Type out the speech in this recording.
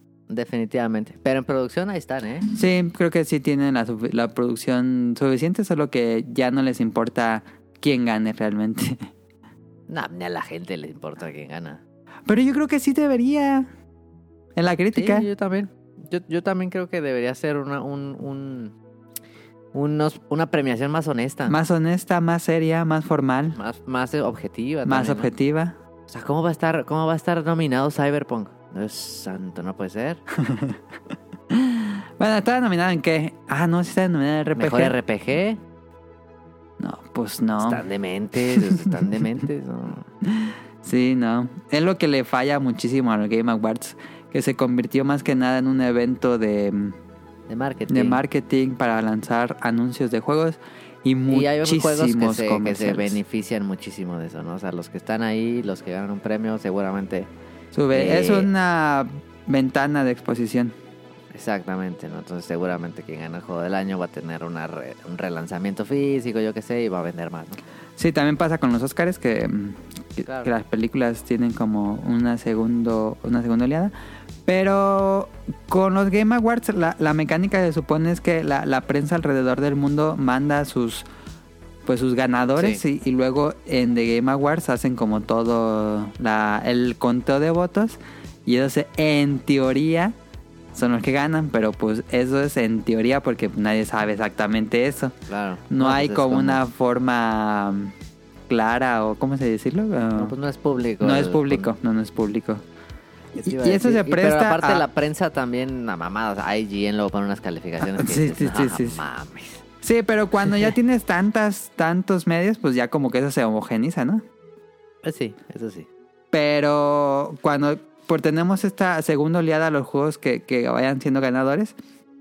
Definitivamente. Pero en producción ahí están, ¿eh? Sí, creo que sí tienen la, sufi- la producción suficiente, solo que ya no les importa quién gane realmente. Nah, ni a la gente le importa quién gana. Pero yo creo que sí debería. En la Sí, crítica. yo también. Yo, yo también creo que debería ser una, un, un- unos- una premiación más honesta. Más honesta, más seria, más formal, Más, más objetiva. también, más ¿no? objetiva. O sea, ¿cómo va a estar, cómo va a estar nominado Cyberpunk? Dios santo, no puede ser. Bueno, estaba nominada en qué? Ah, no, sí estaba nominada en RPG. Mejor RPG. No, pues no. Están dementes, están dementes. no. Sí, no. Es lo que le falla muchísimo al Game Awards, que se convirtió más que nada en un evento de, De marketing. de marketing para lanzar anuncios de juegos y Y hay muchísimos juegos que se, que se comerciales. benefician muchísimo de eso, ¿no? O sea, los que están ahí, los que ganan un premio, seguramente. Sube- Eh. Es una ventana de exposición. Exactamente, ¿no? Entonces seguramente quien gana el juego del año va a tener una re- un relanzamiento físico, yo qué sé, y va a vender más, ¿no? Sí, también pasa con los Oscars que, mm, que- Claro. que las películas tienen como una segundo una segunda oleada. Pero con los Game Awards la, la mecánica se supone es que la, la prensa alrededor del mundo manda sus pues sus ganadores y, y luego en The Game Awards hacen como todo la- el conteo de votos y entonces en teoría son los que ganan, pero pues eso es en teoría porque nadie sabe exactamente eso. Claro. No hay pues es como, una forma mm, clara o cómo se decirlo. Ah, No, pues no es público. no el- es público, no, no es público. Yo te Y- iba a y eso decir, se presta pero aparte a- la prensa también, la mamada. O sea, IGN luego pone unas calificaciones. Ah, que sí, dices, sí, sí, "No sí, sí". mames". Sí, pero cuando ya tienes tantas, tantos medios, pues ya como que eso se homogeniza, ¿no? Pues sí, eso sí. Pero cuando por tenemos esta segunda oleada a los juegos que, que vayan siendo ganadores,